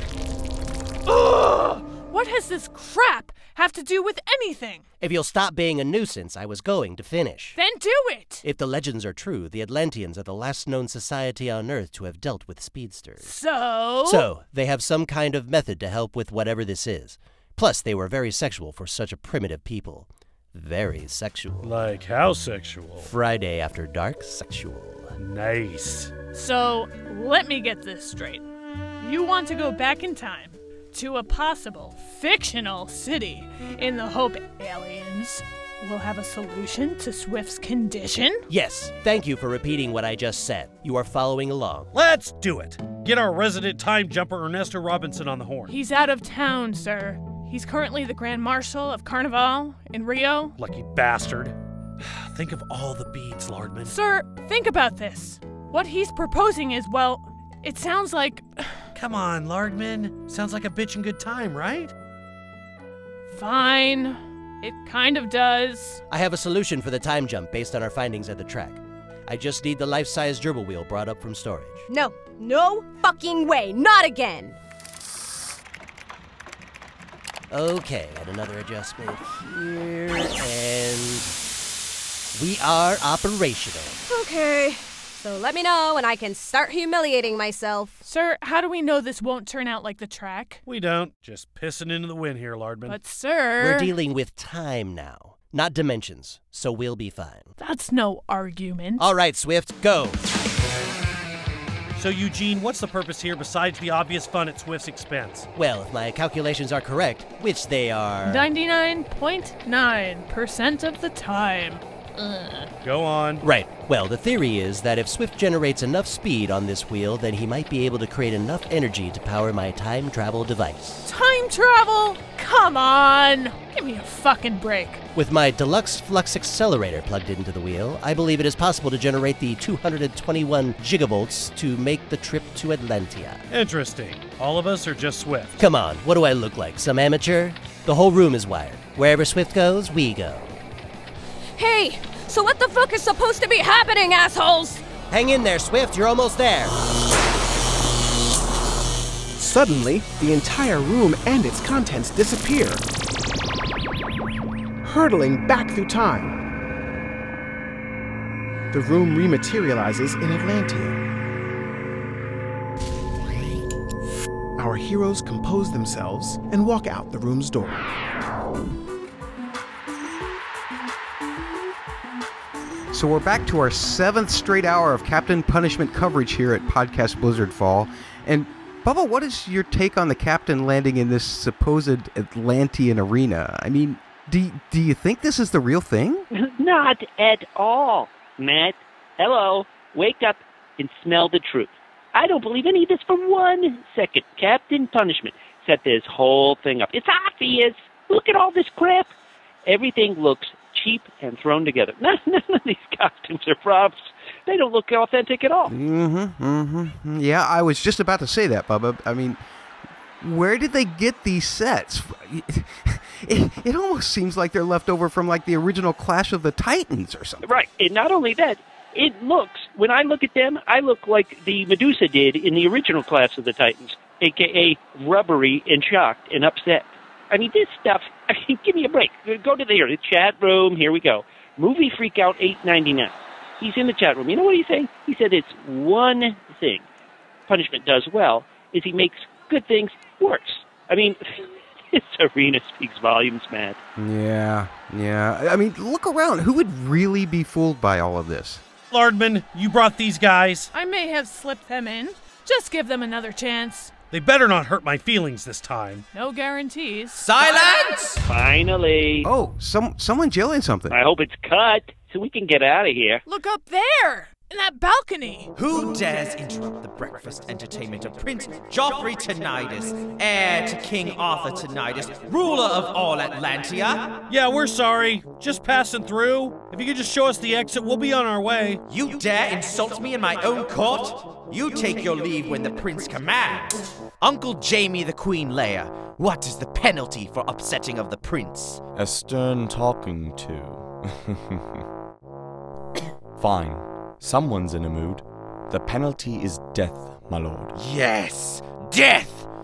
What has this crap have to do with anything? If you'll stop being a nuisance, I was going to finish. Then do it! If the legends are true, the Atlanteans are the last known society on Earth to have dealt with speedsters. So. So, they have some kind of method to help with whatever this is. Plus, they were very sexual for such a primitive people. Very sexual. Like, how sexual? Friday after dark, sexual. Nice. So, let me get this straight. You want to go back in time to a possible fictional city in the hope aliens will have a solution to Swift's condition? Yes, thank you for repeating what I just said. You are following along. Let's do it. Get our resident time jumper Ernesto Robinson on the horn. He's out of town, sir. He's currently the Grand Marshal of Carnival in Rio. Lucky bastard. Think of all the beads, Lardman. Sir, think about this. What he's proposing is, well, it sounds like Come on, Lardman. Sounds like a bitch in good time, right? fine. It kind of does. I have a solution for the time jump based on our findings at the track. I just need the life size gerbil wheel brought up from storage. No, no fucking way. Not again. Okay, and another adjustment here, and we are operational. Okay. So let me know and I can start humiliating myself. Sir, how do we know this won't turn out like the track? We don't. Just pissing into the wind here, Lardman. But, sir. We're dealing with time now, not dimensions, so we'll be fine. That's no argument. All right, Swift, go. so, Eugene, what's the purpose here besides the obvious fun at Swift's expense? Well, if my calculations are correct, which they are. 99.9% of the time. Go on. Right. Well, the theory is that if Swift generates enough speed on this wheel, then he might be able to create enough energy to power my time travel device. Time travel? Come on! Give me a fucking break. With my deluxe flux accelerator plugged into the wheel, I believe it is possible to generate the 221 gigavolts to make the trip to Atlantia. Interesting. All of us are just Swift. Come on, what do I look like? Some amateur? The whole room is wired. Wherever Swift goes, we go. Hey, so what the fuck is supposed to be happening, assholes? Hang in there, Swift, you're almost there. Suddenly, the entire room and its contents disappear, hurtling back through time. The room rematerializes in Atlantia. Our heroes compose themselves and walk out the room's door. So we're back to our seventh straight hour of Captain Punishment coverage here at Podcast Blizzard Fall. And Bubba, what is your take on the captain landing in this supposed Atlantean arena? I mean, do, do you think this is the real thing? Not at all, Matt. Hello. Wake up and smell the truth. I don't believe any of this for one second. Captain Punishment set this whole thing up. It's obvious. Look at all this crap. Everything looks cheap and thrown together. None, none of these costumes are props. They don't look authentic at all. Mm-hmm, mm-hmm. Yeah, I was just about to say that, Bubba. I mean, where did they get these sets? It, it almost seems like they're left over from like the original Clash of the Titans or something. Right. And not only that, it looks, when I look at them, I look like the Medusa did in the original class of the Titans, aka rubbery and shocked and upset. I mean, this stuff, I mean, give me a break. Go to the, here, the chat room. Here we go. Movie Freakout 899. He's in the chat room. You know what he's saying? He said it's one thing punishment does well is he makes good things worse. I mean, this arena speaks volumes, Matt. Yeah, yeah. I mean, look around. Who would really be fooled by all of this? Lardman, you brought these guys. I may have slipped them in. Just give them another chance. They better not hurt my feelings this time. No guarantees. Silence! Finally. Oh, some someone jailing something. I hope it's cut so we can get out of here. Look up there! In that balcony! Who dares interrupt the breakfast entertainment of Prince Joffrey Tinnitus, heir to King Arthur Tinnitus, ruler of all Atlantia? Yeah, we're sorry. Just passing through. If you could just show us the exit, we'll be on our way. You dare insult me in my own court? You take your leave when the prince commands. Uncle Jamie the Queen Leia, what is the penalty for upsetting of the prince? A stern talking to. Fine. Someone's in a mood. The penalty is death, my lord. Yes, death!